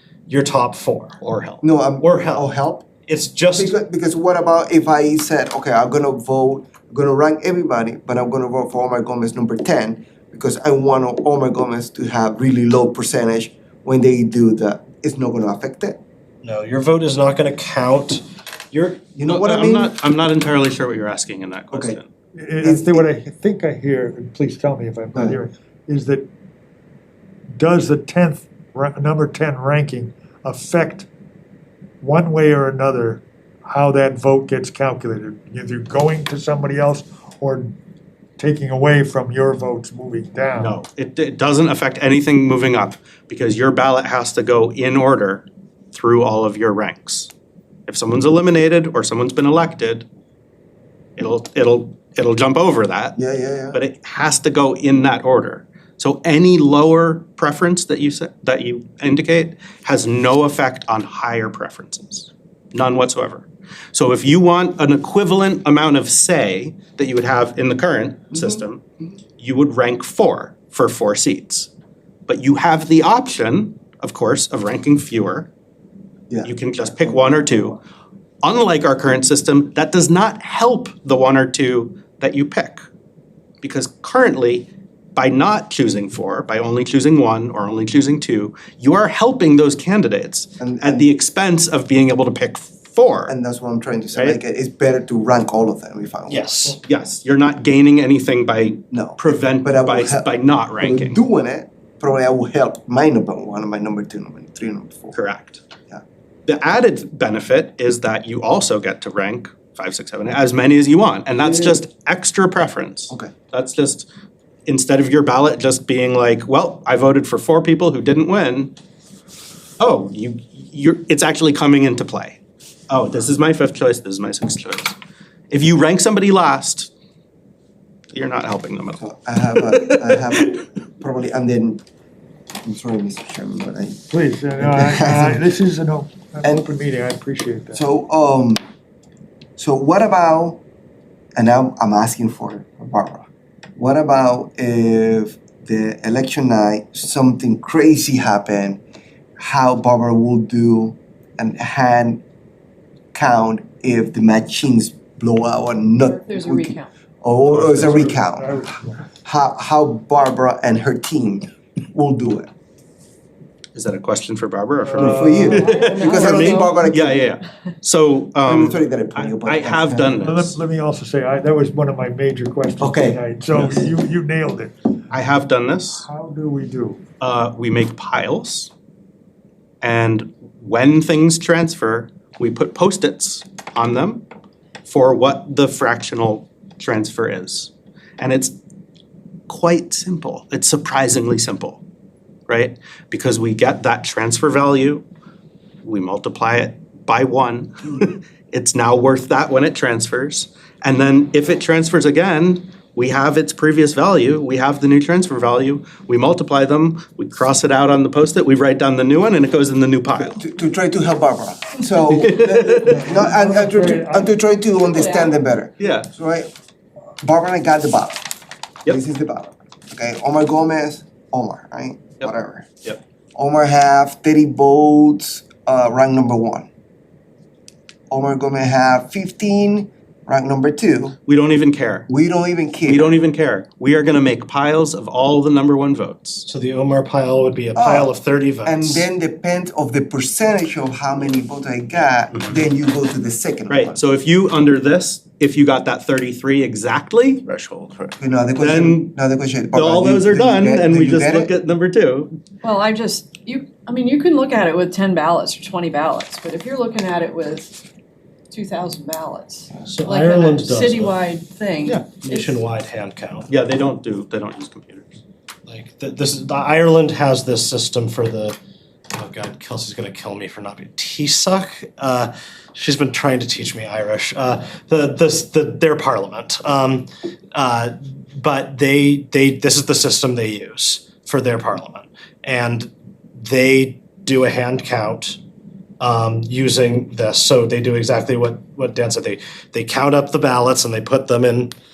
your top four or help. No, I'm. or help. Oh, help? It's just Because, because what about if I said, okay, I'm gonna vote, I'm gonna rank everybody, but I'm gonna vote for Omar Gomez number ten because I want Omar Gomez to have really low percentage when they do that. It's not gonna affect it. no. Your vote is not going to count. Your You know what I mean? am not, I'm not entirely sure what you're asking in that Okay. question. I think what I think I hear, and please tell me if I'm not hearing, is that does the tenth, ra- number ten ranking affect one way or another how that vote gets calculated? Either going to somebody else or taking away from your votes moving down? No, it, it doesn't affect anything moving up because your ballot has to go in order through all of your ranks. If someone's eliminated or someone's been elected, it'll, it'll, it'll jump over that, Yeah, yeah, yeah. but it has to go in that order. So any lower preference that you set, that you indicate has no effect on higher preferences, none whatsoever. So if you want an equivalent amount of say that you would have in the current system, you would rank four for four seats. But you have the option, of course, of ranking fewer. Yeah. You can just pick one or two. Unlike our current system, that does not help the one or two that you pick. Because currently, by not choosing four, by only choosing one or only choosing two, you are helping those candidates And- at the expense of being able to pick four. And that's what I'm trying to say. Right. Like, it's better to rank all of them if I want. yes. Yes, you're not gaining anything by No. prevent, But I will by, help. by not But ranking, Doing it probably I will help my number one, my number two, number three, number four. correct. Yeah. The added benefit is that you also get to rank five, six, seven, as many as you want, and that's just extra preference. Okay. That's just, instead of your ballot just being like, well, I voted for four people who didn't win. Oh, you, you're, it's actually coming into play. Oh, this is my fifth choice, this is my sixth choice. If you rank somebody last, you're not helping them at all. So I have a, I have a, probably, and then, I'm sorry, Mr. Chairman, but I Please, uh, no, I- I- this is an o- an And- open meeting, I appreciate that. So, um, so what about, and I'm, I'm asking for Barbara, what about if the election night, something crazy happened, how Barbara will do an hand count if the machines blow out or not? Or if there's a we can- recount. Or, or it's a recount, I would- how, how Barbara and her team will do it, Is that a question for Barbara or for me? Uh, for you? I don't know. Because I don't think Barbara can. Yeah, yeah, yeah. So, um, I'm sorry that I put I, you, but I that's- have done Well, Let, this. let me also say, I, that was one of my major questions Okay. tonight, so Yes. you, you nailed it. I have done this. How do we do? Uh, we make piles. And when things transfer, we put post-its on them for what the fractional transfer is. And it's quite simple. It's surprisingly simple, right? Because we get that transfer value, we multiply it by one. It's now worth that when it transfers. And then if it transfers again, we have its previous value, we have the new transfer value, we multiply them, we cross it out on the post-it, we write down the new one, and it goes in the new pile. to, to try to help Barbara. So, no, and, and, to, and to try to understand them better. Yeah. So, right, Barbara got the ballot. Yep. This is the ballot. Okay, Omar Gomez, Omar, right? Yep. Whatever. Yep. Omar have 30 votes, uh, rank number one. Omar Gomez have 15, rank number two. We don't even care. We don't even care. We don't even care. We are gonna make piles of all the number one votes. So the Omar pile would be a pile of thirty votes. and then depends of the percentage of how many votes I got, then you go to the second one. Mm-hmm. Right, so if you, under this, if you got that thirty-three exactly, threshold, right? Okay, now the Then question, now the question. Barbara, all do Oh, you- those are do you done, get- and do we you just get look it? at number two. Well, I just, you, I mean, you can look at it with ten ballots or twenty ballots, but if you're looking at it with two thousand ballots, so like a Ireland does a citywide thing. Yeah. it's- uh, nationwide hand count. Yeah, they don't do, they don't use computers. Like th- this, the Ireland has this system for the. Oh God, Kelsey's gonna kill me for not being Taoiseach. Uh, she's been trying to teach me Irish. Uh, the this the their parliament. Um, uh, but they they this is the system they use for their parliament, and they do a hand count um, using this. So they do exactly what what Dan said. They they count up the ballots and they put them in